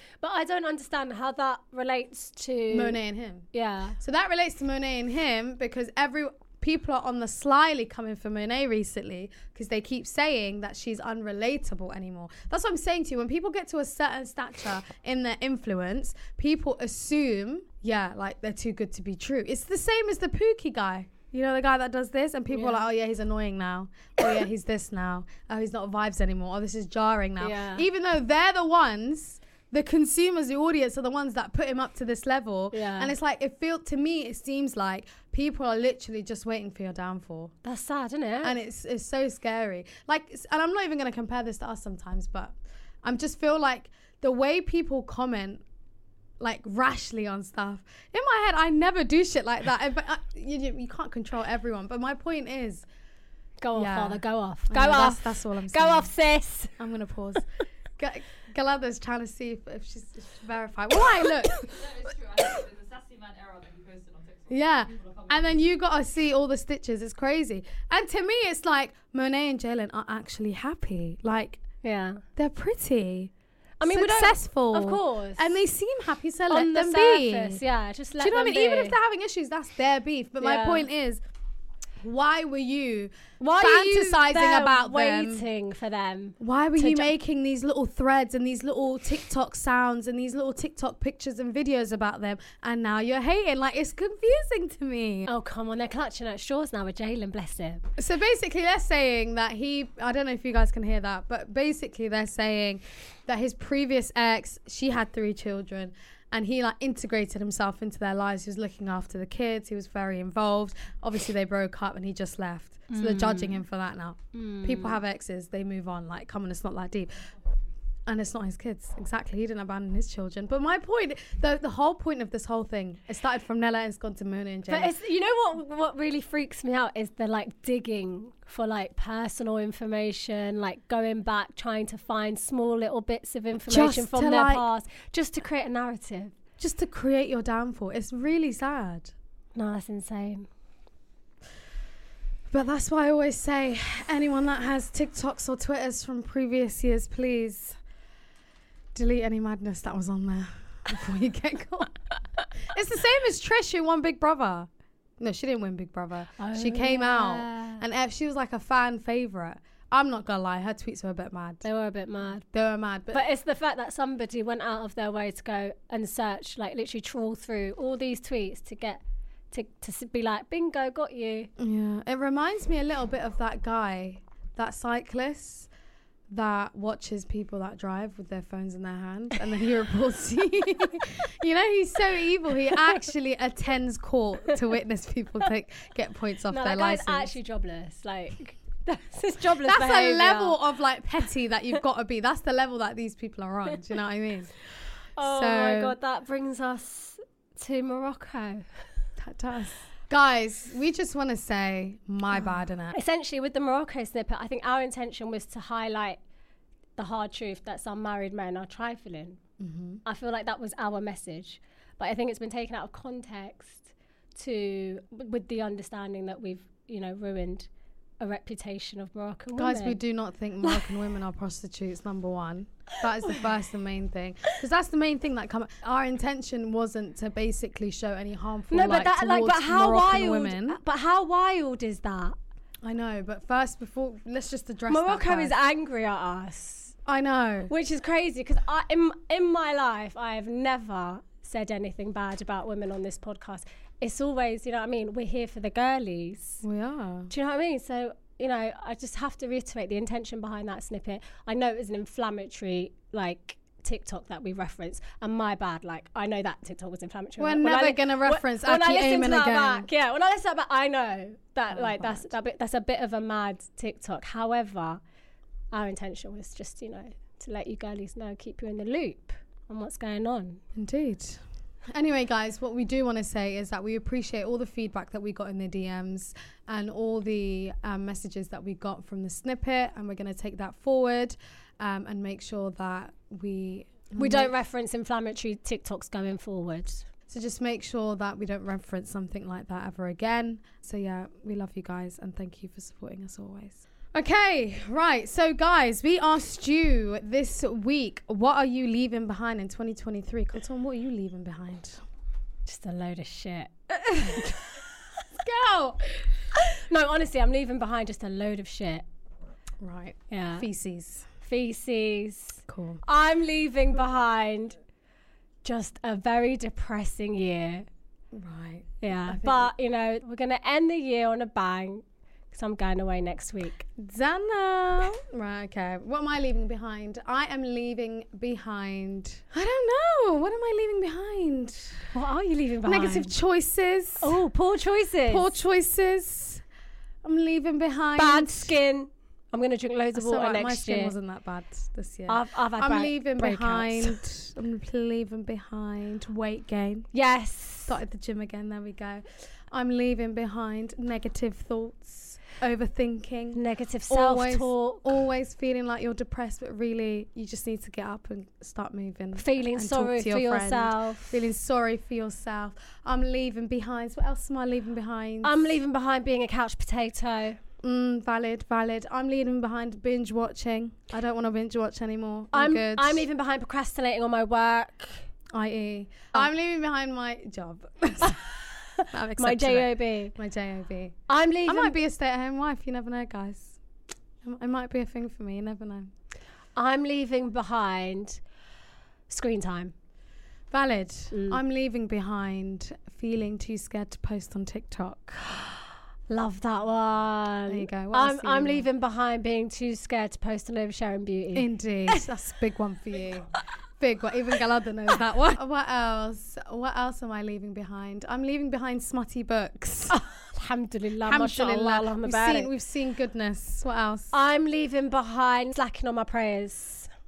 but I don't understand how that relates to monet and him Yeah. so that relates to monet and him because every people are on the slyly coming for monet recently because they keep saying that she's unrelatable anymore that's what i'm saying to you when people get to a certain stature in their influence people assume yeah like they're too good to be true it's the same as the pookie guy you know the guy that does this, and people are like, "Oh yeah, he's annoying now. Oh yeah, he's this now. Oh, he's not vibes anymore. Oh, this is jarring now." Yeah. Even though they're the ones, the consumers, the audience are the ones that put him up to this level. Yeah. And it's like it feels to me, it seems like people are literally just waiting for your downfall, That's sad, isn't it? and it's it's so scary. Like, it's- and I'm not even gonna compare this to us sometimes, but I'm just feel like the way people comment like rashly on stuff. In my head, I never do shit like that. I- But I, you, you you can't control everyone. But my point is, Go off, Yeah. father. Go off. I Go know, that's- off. that's all Go I'm saying. off, sis. I'm gonna pause. Ga- Galadha's trying to see if, if she's if she's verified. Why look? That is true. I think there's a sassy man error that you posted on TikTok. Yeah. People are coming And then you gotta see all the stitches. It's crazy. And to me, it's like Monet and Jalen are actually happy. Like Yeah. they're pretty. I mean, we don't- successful, of course. and they seem happy. So On let the them surface, be. yeah. Just let Do you know what I them mean? Even be. if they're having issues, that's their beef. But Yeah. my point is, why were you Why are you fantasizing there about waiting them? for them? Why were to you ju- making these little threads and these little TikTok sounds and these little TikTok pictures and videos about them? And now you're hating. Like it's confusing to me. Oh come on, they're clutching at straws now with Jalen. Bless him. So basically, they're saying that he. I don't know if you guys can hear that, but basically, they're saying that his previous ex, she had three children, and he like integrated himself into their lives. He was looking after the kids. He was very involved. Obviously, they broke up, and he just left. So they're judging him for that now. People have exes; they move on. Like, come on, it's not that deep. And it's not his kids. Exactly. He didn't abandon his children. But my point, the, the whole point of this whole thing, it started from Nella and it's gone to Mona and Jay. But it's, you know what? What really freaks me out is the like digging for like personal information, like going back trying to find small little bits of information Just from to, their like- past, just to create a narrative. just to create your downfall. It's really sad. No, that's insane. But that's why I always say anyone that has TikToks or Twitters from previous years, please delete any madness that was on there before you get caught. it's the same as Trish who won Big Brother. No, she didn't win Big Brother. she Oh, came yeah. out and eh, she was like a fan favorite. I'm not gonna lie, her tweets were a bit mad. They were a bit mad. They were mad, but, But it's the fact that somebody went out of their way to go and search, like literally trawl through all these tweets to get to, to s- be like, bingo, got you. Yeah, it reminds me a little bit of that guy, that cyclist that watches people that drive with their phones in their hand and then he reports you. you know, he's so evil. He actually attends court to witness people take, get points off No, their that guy's license. actually jobless. Like, that's his jobless That's behaviour. a level of like petty that you've got to be. That's the level that these people are on. Do you know what I mean? Oh my So- god, that brings us to Morocco. That does. Guys, we just want to say my bad in it. Essentially, with the Morocco snippet, I think our intention was to highlight the hard truth that some married men are trifling. I feel like that was our message, but I think it's been taken out of context to with the understanding that we've you know ruined a reputation of Moroccan Guys, we women. do not think Moroccan women are prostitutes. Number one, that is the first and main thing, because that's the main thing that come. Our intention wasn't to basically show any harmful. no, like, but that like, towards but how Moroccan wild? Women. But how wild is that? I know, but first, before let's just address. that Morocco is first. angry at us. I know. which is crazy because I in in my life I have never said anything bad about women on this podcast. It's always, you know what I mean, we're here for the girlies. We are. Do you know what I mean? So, you know, I just have to reiterate the intention behind that snippet. I know it was an inflammatory like TikTok that we referenced, and my bad. Like, I know that TikTok was inflammatory. We're When I never li- gonna when- reference when I Aki listen to Amen that again. back- yeah, when I listen to that back, I know that like that's that bit, that's a bit of a mad TikTok. However, our intention was just you know to let you girlies know, keep you in the loop on what's going on. Indeed. Anyway, guys, what we do want to say is that we appreciate all the feedback that we got in the DMs and all the um, messages that we got from the snippet, and we're going to take that forward um, and make sure that we We don't reference inflammatory TikToks going forward. So just make sure that we don't reference something like that ever again. So yeah, we love you guys and thank you for supporting us always. Okay, right. So guys, we asked you this week, what are you leaving behind in 2023? Colton, what are you leaving behind? Just a load of shit. Go. No, honestly, I'm leaving behind just a load of shit. Right. Yeah. Feces. Feces. Cool. I'm leaving behind just a very depressing year. Right. Yeah. But, you know, we're going to end the year on a bang because I'm going away next week. Dana. Right, okay. What am I leaving behind? I am leaving behind I don't know. What am I leaving behind? What are you leaving behind? Negative choices. Oh, poor choices. poor choices I'm leaving behind. Bad skin. I'm going to drink loads of So water next my skin year. wasn't that bad this year. I've, I've had I'm break- leaving breakouts. behind. I'm leaving behind weight gain. Yes. Started the gym again. There we go. I'm leaving behind negative thoughts, overthinking, Negative Always- self talk. always feeling like you're depressed, but really you just need to get up and start moving. Feeling and talk sorry to your for friend. yourself. Feeling sorry for yourself. I'm leaving behind. What else am I leaving behind? I'm leaving behind being a couch potato. Mm, valid, valid. I'm leaving behind binge watching. I don't want to binge watch anymore. I'm, I'm good. I'm leaving behind procrastinating on my work, I.e. I'm leaving behind my job. I've my accepted it. job. My job. I'm leaving. I might be a stay-at-home wife. You never know, guys. Um, It might be a thing for me. You never know. I'm leaving behind screen time. Valid. I'm leaving behind feeling too scared to post on TikTok. Love that one. There you go. What I'm else are you I'm leaving? leaving behind being too scared to post on oversharing beauty. Indeed, that's a big one for you. Big one. Even Galada knows that one. What else? What else am I leaving behind? I'm leaving behind smutty books. Alhamdulillah, Alhamdulillah. mashallah, we've about seen it. we've seen goodness. What else? I'm leaving behind slacking on my prayers.